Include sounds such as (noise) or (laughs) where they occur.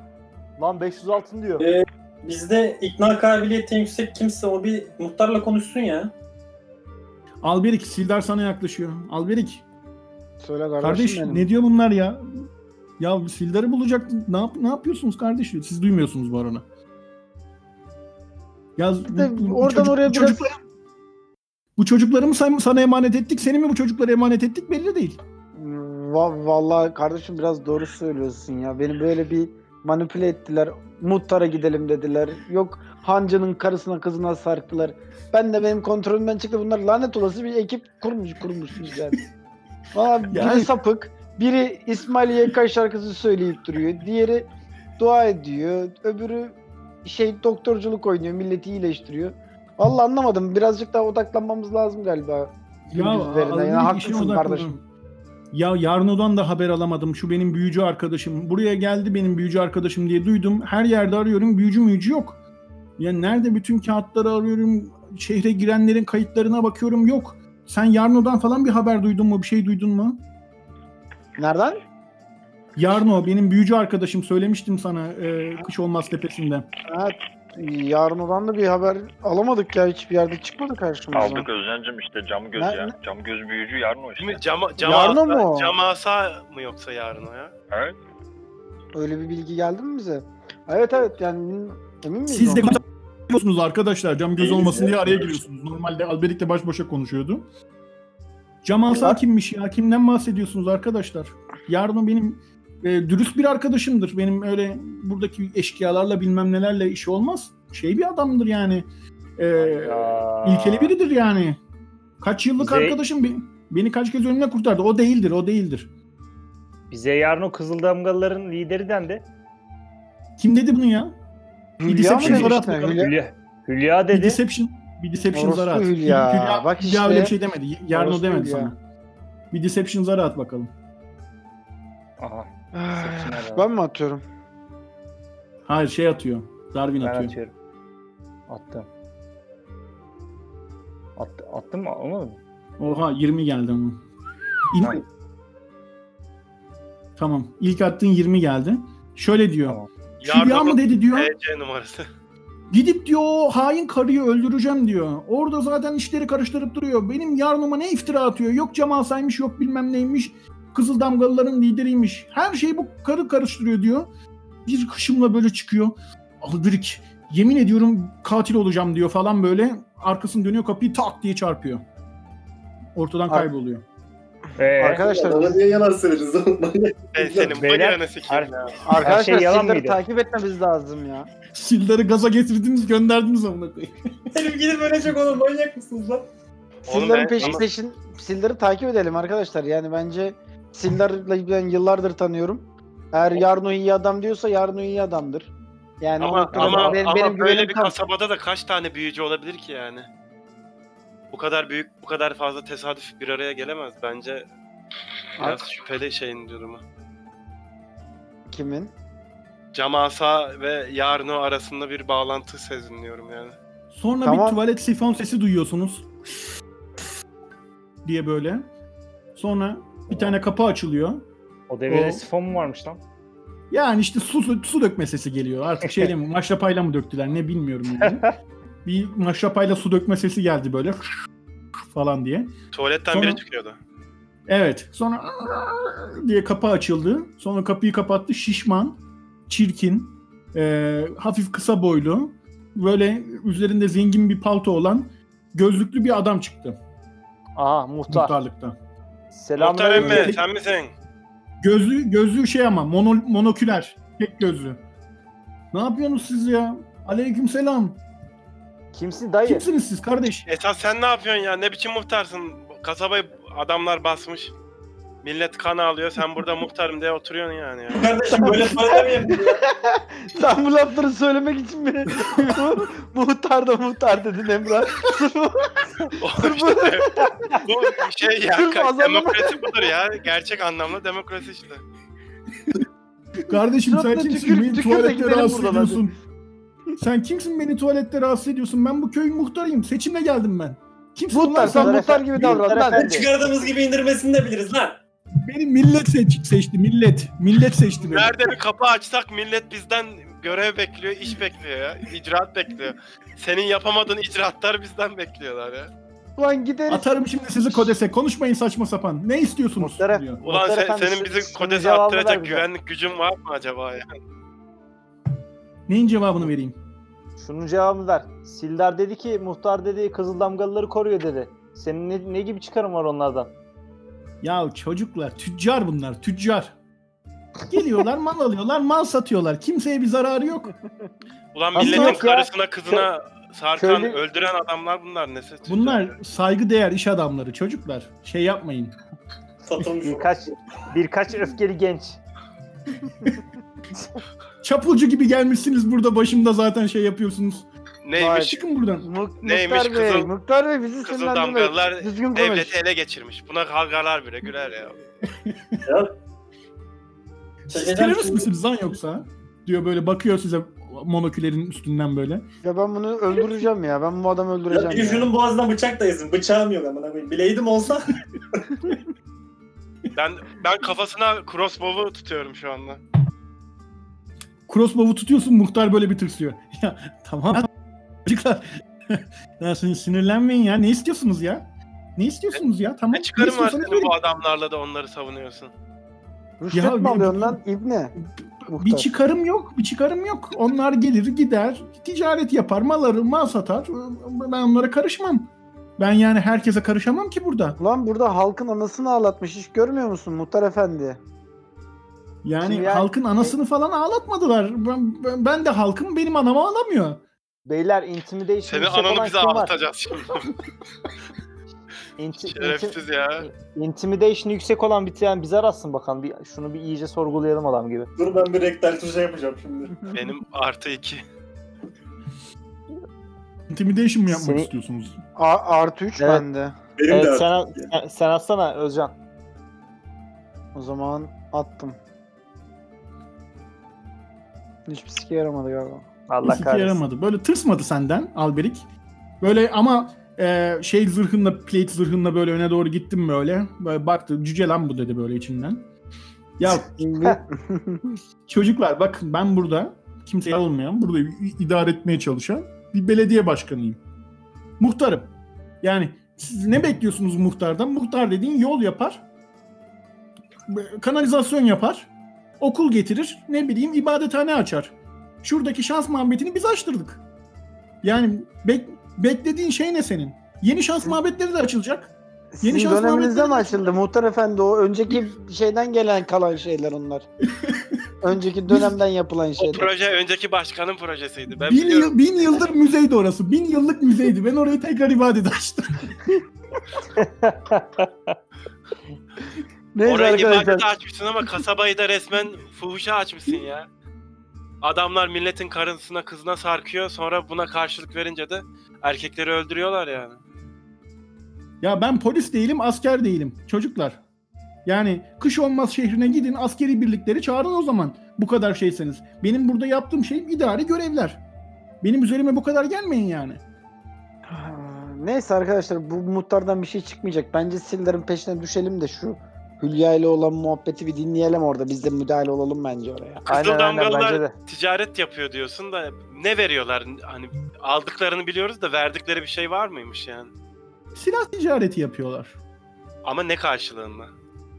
lan 500 altın diyor. Ee, bizde ikna kabiliyeti en yüksek kimse o bir muhtarla konuşsun ya. Alberik, Sildar sana yaklaşıyor. Alberik, Söyle kardeşim kardeş benim. ne diyor bunlar ya? Ya Sildar'ı bulacaktın. Ne, yap, ne yapıyorsunuz kardeş? Siz duymuyorsunuz bu arada. Ya bu- de bu- bu oradan çocuk- oraya bu biraz- çocukları, bu çocukları mı sana emanet ettik? Seni mi bu çocuklara emanet ettik belli değil. Va- vallahi kardeşim biraz doğru söylüyorsun ya. Beni böyle bir manipüle ettiler. Muhtara gidelim dediler. Yok hancının karısına kızına sarktılar. Ben de benim kontrolümden çıktı. Bunlar lanet olası bir ekip kurmuş kurmuşsunuz yani. (laughs) Valla biri Yani- sapık. Biri İsmail YK şarkısı söyleyip duruyor. Diğeri dua ediyor. Öbürü şey doktorculuk oynuyor. Milleti iyileştiriyor. Vallahi anlamadım. Birazcık daha odaklanmamız lazım galiba. Ya üzerine. Yani haklısın kardeşim. Ya Yarno'dan da haber alamadım. Şu benim büyücü arkadaşım. Buraya geldi benim büyücü arkadaşım diye duydum. Her yerde arıyorum. Büyücü müyücü yok. Ya nerede bütün kağıtları arıyorum. Şehre girenlerin kayıtlarına bakıyorum. Yok. Sen Yarno'dan falan bir haber duydun mu? Bir şey duydun mu? Nereden? Yarno benim büyücü arkadaşım. Söylemiştim sana e, Kış Olmaz Tepesi'nde. Evet. Yarın olan da bir haber alamadık ya. Hiçbir yerde çıkmadı karşımıza. Aldık Özcan'cım işte cam göz Ne- ya. Cam göz büyücü yarın o işte. Cama, cama Yarın o asa, mu? Cama asa mı yoksa yarın o ya? Evet. Öyle bir bilgi geldi mi bize? Evet evet yani emin miyiz? Siz de konuşuyorsunuz arkadaşlar. Cam göz olmasın diye araya giriyorsunuz. Normalde Alberik'le baş başa konuşuyordu. Cam Asa kimmiş ya? Kimden bahsediyorsunuz arkadaşlar? Yarın benim e, dürüst bir arkadaşımdır. Benim öyle buradaki eşkıyalarla bilmem nelerle işi olmaz. Şey bir adamdır yani. E, ilkeli biridir yani. Kaç yıllık Bize- arkadaşım be- beni kaç kez önüne kurtardı. O değildir, o değildir. Bize yarın o Kızıldamgalıların lideri dendi. Kim dedi bunu ya? Bir Hülya mı deception zara at bakalım. Hülya. Hülya, Hülya Bir dedi. deception, bir deception zara at. Hülya. Hülya, Bak Hülya öyle bir işte. şey demedi. Yarın o demedi Hülya. sana. Bir deception zara at bakalım. Aha, Ah, Ben mi atıyorum? Hayır şey atıyor. Darwin ben atıyor. atıyorum. Attım. At, attım mı? Olmadı mı? Oha 20 geldi ama. İn- Hayır. Tamam. İlk attığın 20 geldi. Şöyle diyor. Tamam. Hülya mı dedi diyor. TC numarası. (laughs) Gidip diyor o hain karıyı öldüreceğim diyor. Orada zaten işleri karıştırıp duruyor. Benim yarnıma ne iftira atıyor. Yok Cemal saymış yok bilmem neymiş. Kızıl Damgalıların lideriymiş. Her şeyi bu karı karıştırıyor diyor. Bir kışımla böyle çıkıyor. Albirik yemin ediyorum katil olacağım diyor falan böyle. Arkasını dönüyor kapıyı tak diye çarpıyor. Ortadan Ar- kayboluyor. Ee, Arkadaşlar Bana niye yalan söylüyorsunuz? Ben (laughs) senin Beyler, sikeyim ya. arkadaşlar şey yalan Sildar'ı mıydı? takip etmemiz lazım ya. Sildar'ı gaza getirdiniz gönderdiniz amına koyayım. (laughs) Selim gidip ölecek oğlum manyak mısınız lan? Sildar'ın ama- peşin Sildar'ı takip edelim arkadaşlar. Yani bence Sildar'la ben yıllardır tanıyorum. Eğer yarın o iyi adam diyorsa yarın o iyi adamdır. Yani Ama, noktada ama, benim, ama benim böyle güvenim bir tam. kasabada da kaç tane büyücü olabilir ki yani? Bu kadar büyük, bu kadar fazla tesadüf bir araya gelemez. Bence biraz şüpheli şeyin durumu. Kimin? Camasa ve Yarno arasında bir bağlantı sezinliyorum yani. Sonra Tamam. bir tuvalet sifon sesi duyuyorsunuz. diye böyle. Sonra bir tane kapı açılıyor. o devrede O- sifon mu varmış lan? Yani işte su, su dökme sesi geliyor. Artık şeyle mi (laughs) maşrapayla mı döktüler ne bilmiyorum yani. (laughs) bir maşrapayla su dökme sesi geldi böyle falan diye. Tuvaletten Sonra- biri çıkıyordu. Evet. Sonra diye kapı açıldı. Sonra kapıyı kapattı. Şişman, çirkin, e, hafif kısa boylu, böyle üzerinde zengin bir palto olan gözlüklü bir adam çıktı. Aha muhtar. Muhtarlıkta. Muhtar emmi sen misin? Gözlü, gözlü şey ama mono, monoküler. Tek gözlü. Ne yapıyorsunuz siz ya? Aleyküm selam. Kimsin dayı? Kimsiniz siz kardeş? Esas sen ne yapıyorsun ya? Ne biçim muhtarsın? Kasabayı adamlar basmış. Millet kan ağlıyor. Sen burada muhtarım diye oturuyorsun yani. ya. Kardeşim böyle söylemeyin. (laughs) Sen bu lafları söylemek için beni muhtar da muhtar dedin Emrah. (laughs) O işte, bu şey ya. Sırf demokrasi budur ya. Gerçek anlamda demokrasi işte. Kardeşim sen Suratına kimsin? tükür- beni tükür de tuvalette gidelim rahatsız buradan hadi. ediyorsun. Sen kimsin beni tuvalette rahatsız ediyorsun? Ben bu köyün muhtarıyım. Seçimle geldim ben. Kimsin muhtar ulan sen sen? muhtar gibi davran lan. Çıkardığımız gibi indirmesini de biliriz lan. Beni millet seç- seçti. Millet. Millet seçti beni. Nerede bir kapı açsak millet bizden görev bekliyor, iş bekliyor ya. İcraat bekliyor. Senin yapamadığın icraatlar bizden bekliyorlar ya. Ulan gideriz. Atarım şimdi sizi kodese. Konuşmayın saçma sapan. Ne istiyorsunuz? Muhtar- diyor. Ulan Muhtar sen- efendi, senin bizi kodese attıracak güvenlik gücün var mı acaba ya? Neyin cevabını vereyim? Şunun cevabını ver. Sildar dedi ki muhtar dedi Kızıl Damgalıları koruyor dedi. Senin ne, ne gibi çıkarım var onlardan? Ya çocuklar tüccar bunlar tüccar. Geliyorlar mal alıyorlar mal satıyorlar. Kimseye bir zararı yok. Ulan Aslında milletin yok ya. karısına kızına sarkan köylü- öldüren adamlar bunlar nesi? Bunlar saygı değer iş adamları çocuklar. Şey yapmayın. Satılmış. Birkaç birkaç öfkeli genç. Çapulcu gibi gelmişsiniz burada başımda zaten şey yapıyorsunuz. Neymiş? Çıkın buradan. Mu- Neymiş muhtar Bey, kızıl- muhtar Bey bizi Kızıl sinirlendirme. damgalılar Düzgün konuş. devleti ele geçirmiş. Buna kavgalar bile güler ya. Siz Çekeceğim terörist şimdi. misiniz lan yoksa? Diyor böyle bakıyor size monokülerin üstünden böyle. Ya ben bunu öldüreceğim ya. Ben bu adamı Ya öldüreceğim bir ya. şunun boğazından bıçak da yesin. Bıçağım yok amına koyayım. Bileydim olsa. (laughs) Ben ben kafasına crossbow'u tutuyorum şu anda. Crossbow'u tutuyorsun muhtar böyle bir tırsıyor. (laughs) Ya tamam çocuklar. (laughs) ya sin- sinirlenmeyin ya. Ne istiyorsunuz ya? Ne istiyorsunuz ya? Tamam. Ne çıkarım var senin bu adamlarla da onları savunuyorsun? Rüşvet Ya mi bir- alıyorsun lan İbne? Bir Muhtar. çıkarım yok. Bir çıkarım yok. Onlar gelir gider. Ticaret yapar. Mal alır. Mal satar. Ben onlara karışmam. Ben yani herkese karışamam ki burada. Lan burada halkın anasını ağlatmış. Hiç görmüyor musun muhtar efendi? Yani yani- halkın anasını falan ağlatmadılar. Ben, ben- ben de halkım benim anamı ağlamıyor. Beyler intimidation Senin ananı bize ağlatacağız şimdi. (laughs) İnti, Şerefsiz ya. intimidation yüksek olan bir tane bize arasın bakalım. Bir, şunu bir iyice sorgulayalım adam gibi. Dur ben bir rektal tuşa yapacağım şimdi. (laughs) Benim artı iki. Intimidation mı yapmak Seni- istiyorsunuz? A- artı 3 Evet. bende. Benim Evet de sen, sen, sen atsana Özcan. O zaman attım. Hiçbir sike yaramadı galiba. Allah kahretsin. yaramadı. Böyle tırsmadı senden Alberik. Böyle ama e, şey zırhınla, plate zırhınla böyle öne doğru gittim böyle. Böyle baktı. Cüce lan bu dedi böyle içinden. Ya (laughs) Şimdi çocuklar bakın ben burada kimseye almayan, burada idare etmeye çalışan bir belediye başkanıyım. Muhtarım. Yani siz ne bekliyorsunuz muhtardan? Muhtar dediğin yol yapar. Kanalizasyon yapar. Okul getirir. Ne bileyim ibadethane açar. Şuradaki şans muhabbetini biz açtırdık. Yani bek- beklediğin şey ne senin? Yeni şans muhabbetleri de açılacak. sizin şans döneminizde mi açıldı muhtar efendi o önceki şeyden gelen kalan şeyler onlar. (laughs) önceki dönemden yapılan O şeyler. proje önceki başkanın projesiydi. Ben Bin, biliyorum. yıl, bin yıldır müzeydi orası. Bin yıllık müzeydi. Ben orayı tekrar ibadet açtım. (laughs) Neyse Orayı arkadaşlar. ibadete açmışsın ama kasabayı da resmen fuhuşa açmışsın ya. Adamlar milletin karısına kızına sarkıyor sonra buna karşılık verince de erkekleri öldürüyorlar yani. Ya ben polis değilim, asker değilim. Çocuklar. Yani kış olmaz şehrine gidin, askeri birlikleri çağırın o zaman. Bu kadar şeyseniz. Benim burada yaptığım şey idari görevler. Benim üzerime bu kadar gelmeyin yani. Neyse arkadaşlar bu muhtardan bir şey çıkmayacak. Bence Sildar'ın peşine düşelim de şu Hülya ile olan muhabbeti bir dinleyelim orada. Biz de müdahale olalım bence oraya. Kızıl Aynen aynen bence damgalılar de. ticaret yapıyor diyorsun da ne veriyorlar? Hani aldıklarını biliyoruz da verdikleri bir şey var mıymış yani? Silah ticareti yapıyorlar. Ama ne karşılığında?